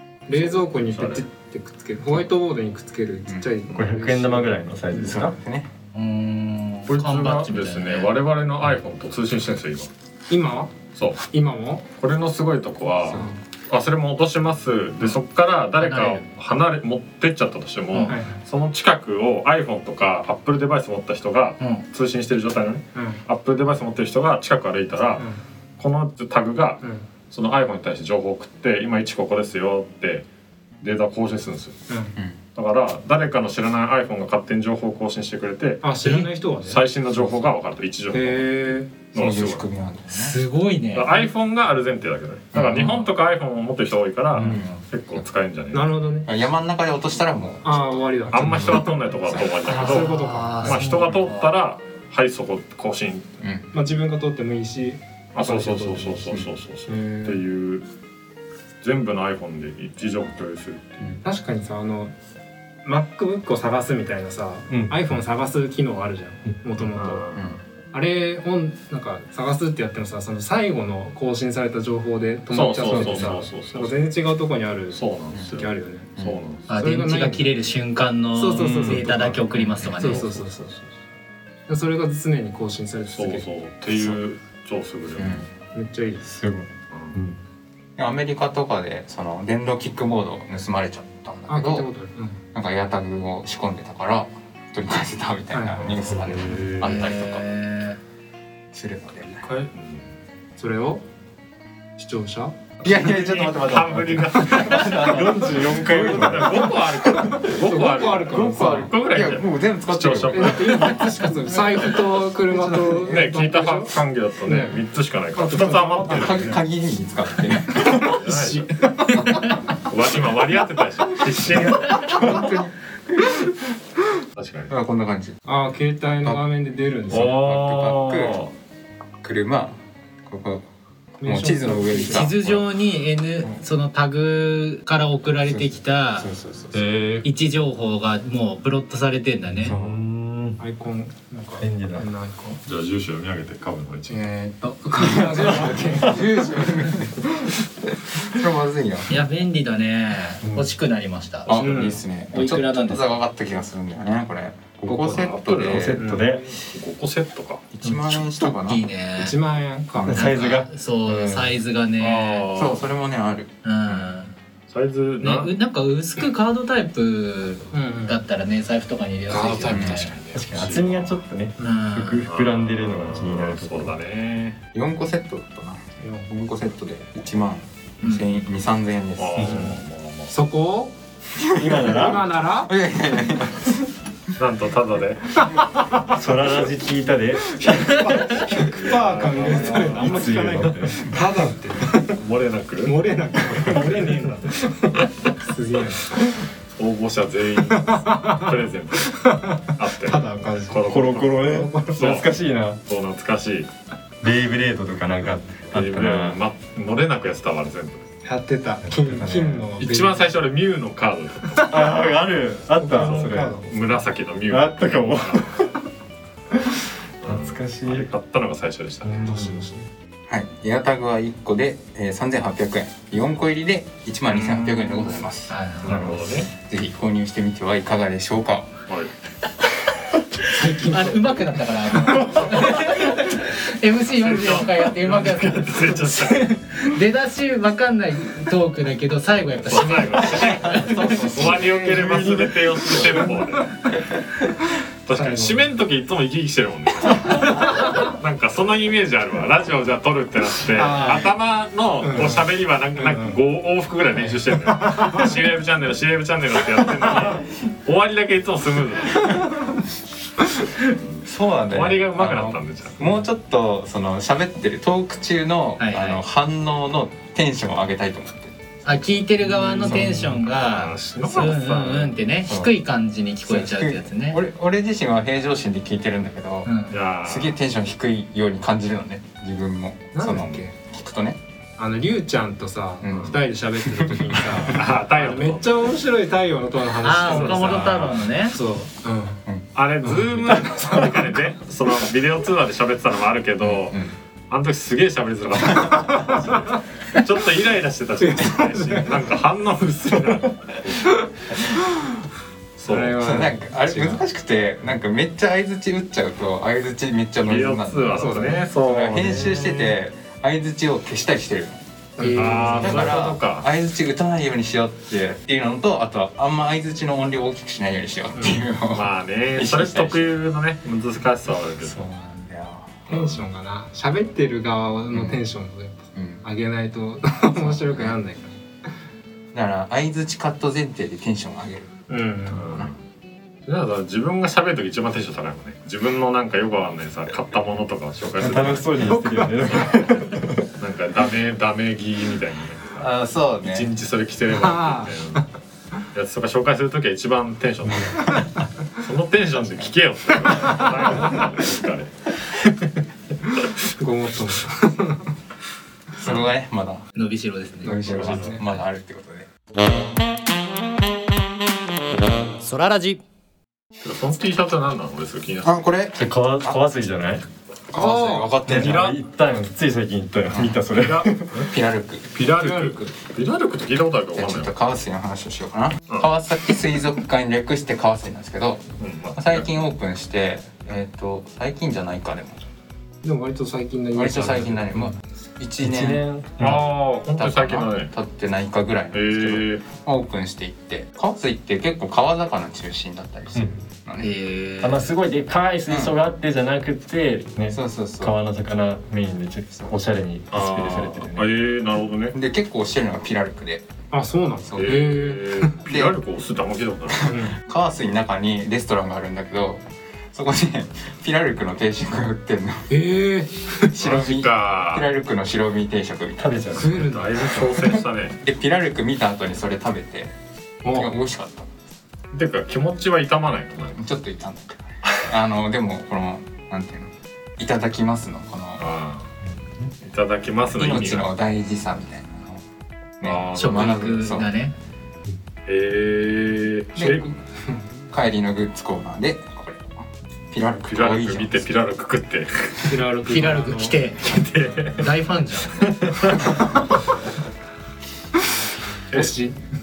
冷蔵庫にペチってくっつけるホワイトボードにくっつけるちっちゃいこれ100円玉ぐらいのサイズですそうかですねうーんこいつ缶バがッジみでたいすなね我々の iPhone と通信してるんですよ今は今そう今もこれのすごいとこは忘れ物落としますでそっから誰かを離れ持ってっちゃったとしてうんもはいその近くを iPhone とか Apple デバイス持った人がうん通信してる状態のねうん Apple デバイス持ってる人が近く歩いたらこのタグがうんうんその iPhone に対して情報を送って今位置ここですよってデータを更新するんですようんだから誰かの知らない iPhone が勝手に情報を更新してくれてあ知らない人はね最新の情報が分かると位置情報へそういのすうごい仕組みなんだよねすごいねだから iPhone がある前提だけどねだから日本とか iPhone を持ってる人多いから、うん結構使えるんじゃねええなるほどね山の中で落としたらもうああ終わりだあんま人が通んないとこだと思うんだあけそういどうことかまあ人が通ったらら「はいそこ更新うんまあ自分が取ってもいいし」あそうそうそうそうそうそうそうそうへーっていう全部の iPhone で位置情報共有するっていう確かにさあの MacBook を探すみたいなさ、うん iPhone 探す機能あるじゃんもともとあれをなんか探すってやってもさその最後の更新された情報で止まっちゃっててさそうそうそうそうそうなんか全然違うとこにあるそうなんです時よあるよねそうなんですよあそれ電がない池が切れる瞬間のそうそうそうそうデータだけ送りますとかねそうそうそうそうそうそれが常に更新されそ続けうるそうっていう超すぐれものめっちゃいいですすごい。うん。でアメリカとかでその電動キックボードを盗まれちゃったんだあけ聞いたこどとある、なんかエアタグを仕込んでたから取り返せたみたいなニュースがねあったりとかへするのでうんうん、それを視聴者いやいやちょっと待って待って半分 が44回目とか。 5個あるから5個ある五個あるから5個ある5個ぐらいいじゃやんもう全部使ってる視聴よ者えだって今3つしか 財布と車とね聞いた感感だとねね3つしかないからあ2つ余ってる鍵鍵に使って石今割り当てたでしょ必死に確かにあこんな感じああ携帯の画面で出るんですよおーバック車ここもう地図の上にさ地図上に N そのタグから送られてきたそうそうそうそうえ位置情報がもうプロットされてんだねそうアイコンなんか便利だ変なアイじゃあ住所読み上げて株の位置えーっとコン住所これまずいよ いや便利だね欲しくなりましたあ、いいっすねおいくらなんですかちょっと高かった気がするんだよねこれ5個セットでセットでここセットか1万円したかないいね1万円かうんサイズがそう、うんサイズがねそうそれもねあるうんサイズねな、うなんか薄くカードタイプうんうんだったらね財布とかに入れやすいよねカードタイプ確かに厚みがちょっとねうん膨膨らんでるのが気になるとこそうろだね4個セットだったな4 4個セットで1万うん千円2 3 0円ですああ、そこ今な今らならいやいやいやなんとただで「ソララジ聞いたで」 100%還元されるあんま聞かないからいつただって漏れなく漏れなく漏れねえんだすげえな応募者全員プレゼントあってただ赤字コロコロコロねそう懐かしいなそう懐かしいベイブレードとかなんかあったなま、漏れなくやってたわあれ全部やってた金金の一番最初俺ミュウのカードああるあったそそうれか紫のミュウあったかもうん懐かしあれい買ったのが最初でしたねどうしようどうしよはいエアタグは1個で、えー、3800円4個入りで1万2800円でございますはいなるほどねぜひ購入してみてはいかがでしょうかはい最近あれ上手くなったからあの MC44 回やって上手くなった 忘れちゃった出だしわかんないトークだけど最後やっぱ締め最後終わりよければ全てよしテンポで確かに締めん時いつも生き生きしてるもんねなんかそのイメージあるわラジオじゃあ撮るってなってあー頭のこう喋りはなんかなんか5往復ぐらい練習してるのよ CM チャンネル CM チャンネルってやってるのに終わりだけいつもスムーズなのそうなん終わりがうまくなったんでじゃあもうちょっとその喋ってるトーク中の,、はいはいあの反応のテンションを上げたいと思ってあ聞いてる側のテンションがあーう篠ん原さんうんうんってねそう低い感じに聞こえちゃうってやつね俺俺自身は平常心で聞いてるんだけど、うんいやーすげえテンション低いように感じるのね自分もうなそんだのっけ聞くとねあのりゅうちゃんとさう二、ん人で喋ってる時に さあー太陽めっちゃゃ面白い太陽の塔の話ああして岡た本太郎のねそう、うん、あれズームなんかでね そのビデオ通話で喋ってたのもあるけど、うんあの時すげえ喋りづらかった。 ちょっとイライラしてたし、なんか反応薄い な。そそれう。はそうなんかあれ違う難しくてなんかめっちゃ相づち打っちゃうと相づちめっちゃノイビデズオになる通話だとね、だそうからね。編集してて相づちを消したりしてるえーあーだそうかいうらことか相づち打たないようにしようってっていうのとあとはあんま相づちの音量を大きくしないようにしようっていうのを、まあね、それ特有のね、難しさはあるけそど。うなんだよ、テンションがな喋ってる側のテンションをやっうん、ぱ上げないと 面白くなんないかだから相づちカット前提でテンションを上げるらうんじゃあ自分が喋るとき一番テンション高いもんね。自分のなんかよくわかんないさ、買ったものとかを紹介する。楽しそうに言ってるよねなんかダメダメ着みたいなね。あそう一日それ着てればいい みたいなやつとか紹介するときは一番テンション高 いそのテンションで聞けよって疲れごもっともそれがねまだ伸びしろですね伸びしろがまだあるってことでソララジその T シャツは何なの俺すごい気になってあこれそれ川川水じゃないあ分かってんじピゃんラ行ったよつい最近行ったよ 見たそれピラピラルクピラルクピラルクって聞いたことあるかじゃ分あかちょっんなとい川水の話をしようかな、うん川崎水族館略して川水なんですけどうんまあ最近オープンしてえっ、と最近じゃないかでもでも割と最近だ割と最近だねまあ1 1年年ああ本当経ったに最か近なだね経ってないかぐらいなんえですけど、ー、オープンしていって川水って結構川魚中心だったりするのね、えあのーすごいでかい水槽があってじゃなくてねそうそうそう川の魚メインでちょっとおしゃれにディスプレイされてるあーねえー、なるほどねで結構してるのがピラルクであそうなんですそかうへええー、ピラルクを押すってあんま聞いたことない川水の中にレストランがあるんだけどそこで ピラルクの定食が売ってるのええ白身マジピラかルクの白身定食みたい食べちゃう食えるんだだいぶ挑戦したねなでピラルク見た後にそれ食べてお美味しかったてか気持ちは痛まないのなんかちょっといたんだけどねあのでもこのなんていうのいただきますのこのああいただけますの意味命がの大事さみたいなのをあーね食食学ぶ育そうがねへえで帰りのグッズコーナーでこれピラルクピラいルいクじゃん見てピラルク食ってピラルクフィラルク来て大ファンじゃ推し